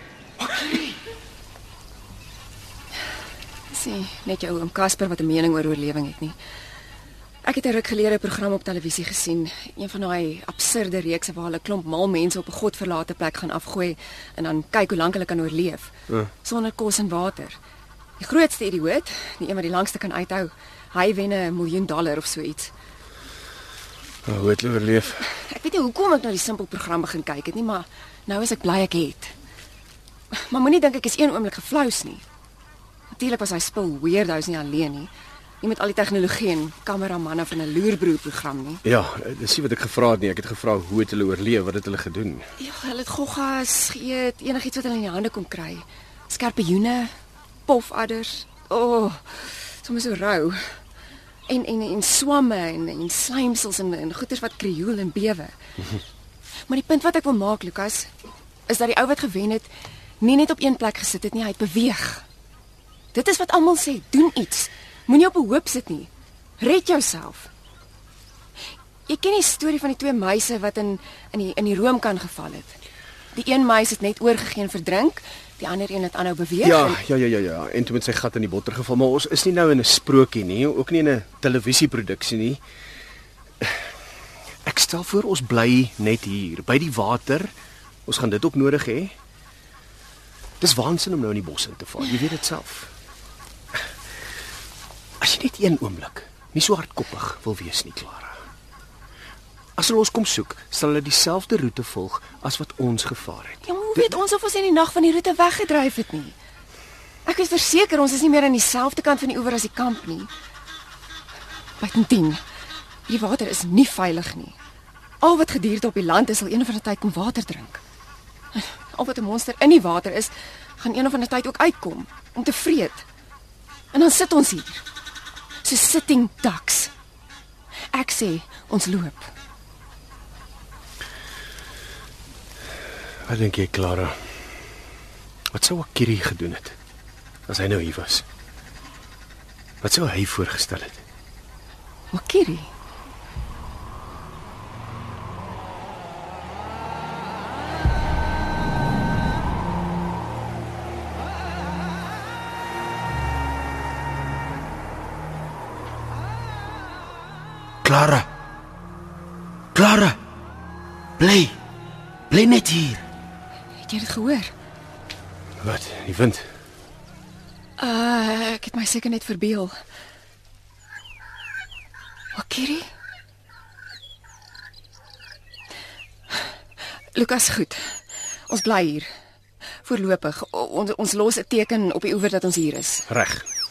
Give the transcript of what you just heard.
Sien, net jou oom Casper wat 'n mening oor oorlewing het nie. Ek het 'n ruk gelede 'n program op televisie gesien, een van daai absurde reekse waar hulle klomp mal mense op 'n godverlate plek gaan afgooi en dan kyk hoe lank hulle kan oorleef Ja. sonder kos en water. Die grootste idioot, die een wat die langste kan uithou, hy wen 'n miljoen dollar of so iets. Oh, hoe het hulle oorleef? Ek weet nie hoekom ek nou die simpel program begin kyk het nie, maar nou is ek bly ek het. Maar moenie dink ek is een oomblik geflous nie. Natuurlik was hy spul weirdos nie alleen nie. Nie met al die tegnologie en kameramanne van 'n loerbroer program nie. Ja, dis nie wat ek gevra het nie. Ek het gevra hoe het hulle oorleef? Wat het hulle gedoen? Ja, hulle het goggas geëet, enigiets wat hulle in die hande kon kry. Skerpioene, pofadders. O, oh, sommer so rou. En en en swamme en en slijmsels en en goeters wat krioel en bewe. Maar die punt wat ek wil maak, Lukas, is dat die ou wat gewen het nie net op een plek gesit het nie, hy het beweeg. Dit is wat almal sê, doen iets. Moenie op 'n hoop sit nie. Red jouself. Jy ken die storie van die twee meise wat in in die in die room kan geval het. Die een meis het net oorgegee en verdrink, die ander een het aanhou beweeg. Ja, en, ja, ja, ja, ja. En toe met sy gat in die botter geval, maar ons is nie nou in 'n sprokie nie, ook nie in 'n televisieproduksie nie. Ek stel voor ons bly net hier by die water. Ons gaan dit ook nodig hê. Dis waansin om nou in die bos in te val. Jy weet dit self. As jy net een oomblik nie so hardkoppig wil wees nie, Clara. As hulle ons kom soek, sal hulle dieselfde roete volg as wat ons gevaar het. Ja, maar hoe weet ons of ons in die nag van die roete weggedryf het nie? Ek is verseker ons is nie meer aan dieselfde kant van die oewer as die kamp nie. Buitendien, die water is nie veilig nie. Al wat gedierde op die land is, sal een of ander tyd kom water drink. Al wat 'n monster in die water is, gaan een of ander tyd ook uitkom om te vreet. En dan sit ons hier. So sitting ducks. Ek sê ons loop. Wat dink jy, Clara? Wat sou Akiri gedoen het as hy nou hier was? Wat sou hy voorgestel het? Makiri. Clara. Clara. Bly. Bly net hier. Het jy dit gehoor? Wat? Die wind. Uh, ek het my seker net verbeel. Makiri? Lukas, goed. Ons bly hier. Voorlopig. Ons ons los 'n teken op die oewer dat ons hier is. Reg.